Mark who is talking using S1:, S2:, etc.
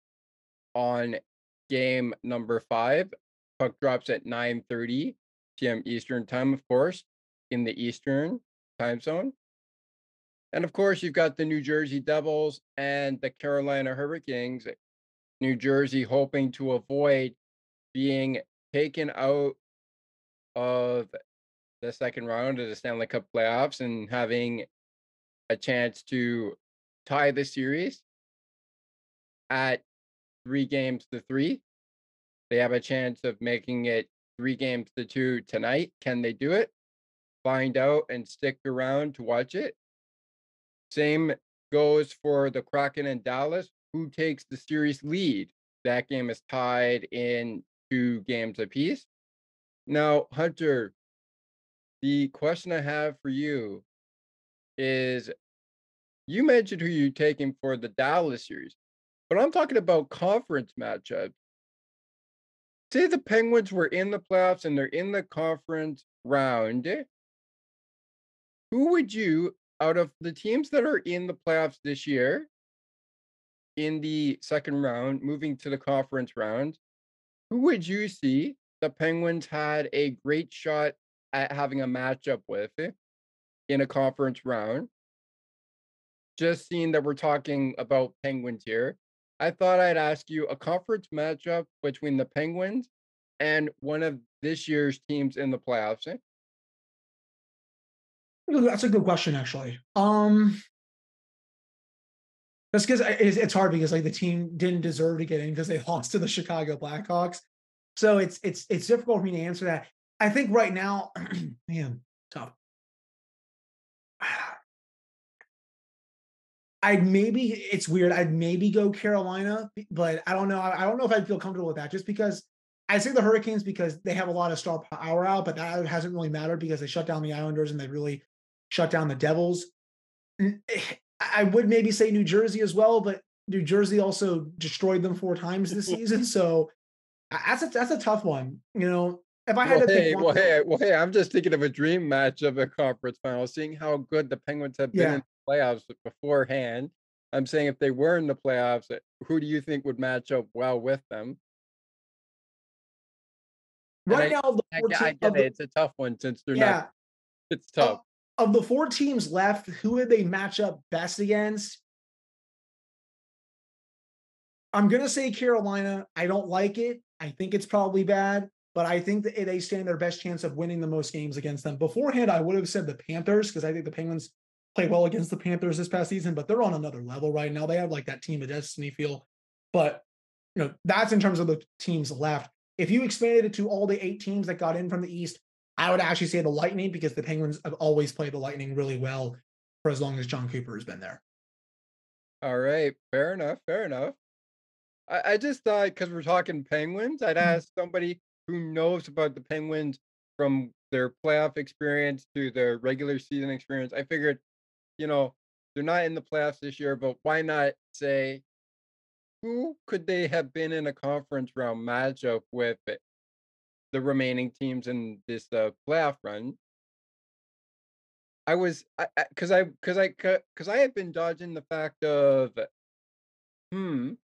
S1: on game number five. Puck drops at 9:30 p.m. Eastern time, of course, in the Eastern time zone. And of course, you've got the New Jersey Devils and the Carolina Hurricanes. New Jersey hoping to avoid being taken out of the second round of the Stanley Cup playoffs and having a chance to tie the series at three games to three. They have a chance of making it three games to two tonight. Can they do it? Find out and stick around to watch it. Same goes for the Kraken and Dallas. Who takes the series lead? That game is tied in two games apiece. Now, Hunter, the question I have for you is you mentioned who you're taking for the Dallas series, but I'm talking about conference matchups. Say the Penguins were in the playoffs and they're in the conference round. Who would you, out of the teams that are in the playoffs this year, in the second round, moving to the conference round, who would you see the Penguins had a great shot at having a matchup with in a conference round? Just seeing that we're talking about Penguins here, I thought I'd ask you a conference matchup between the Penguins and one of this year's teams in the playoffs. Eh?
S2: That's a good question, actually. Um, that's because eh, it's, it's hard because like the team didn't deserve to get in because they lost to the Chicago Blackhawks. So it's it's it's difficult for me to answer that. I think right now, man, tough. I'd maybe it's weird. I'd maybe go Carolina, but I don't know. I don't know if I'd feel comfortable with that just because I say the Hurricanes because they have a lot of star power out, but that hasn't really mattered because they shut down the Islanders and they really shut down the Devils. Eh, I would maybe say New Jersey as well, but New Jersey also destroyed them four times this season. So that's a that's a tough one. You know, if I had
S1: well,
S2: to
S1: hey,
S2: pick
S1: well, hey, well, hey, I'm just thinking of a dream match of a conference final, seeing how good the Penguins have been
S2: Yeah.
S1: in the playoffs beforehand. I'm saying if they were in the playoffs, eh, who do you think would match up well with them?
S2: Right now the
S1: I, I get it. It's a tough one since they're
S2: yeah,
S1: not. It's tough.
S2: Of the four teams left, who would they match up best against? I'm gonna say Carolina. I don't like it. I think it's probably bad, but I think that they stand their best chance of winning the most games against them. Beforehand, I would have said the Panthers because I think the Penguins played well against the Panthers this past season, but they're on another level right now. They have like that team of destiny feel. But you know, that's in terms of the teams left. If you expanded it to all the eight teams that got in from the East, I would actually say the Lightning because the Penguins have always played the Lightning really well for as long as Jon Cooper has been there.
S1: All right, fair enough, fair enough. I, I just thought because we're talking Penguins, I'd
S2: Mhm.
S1: ask somebody who knows about the Penguins from their playoff experience to their regular season experience. I figured, you know, they're not in the playoffs this year, but why not say who could they have been in a conference round matchup with it- the remaining teams in this uh, playoff run? I was I because I because I because I have been dodging the fact of hmm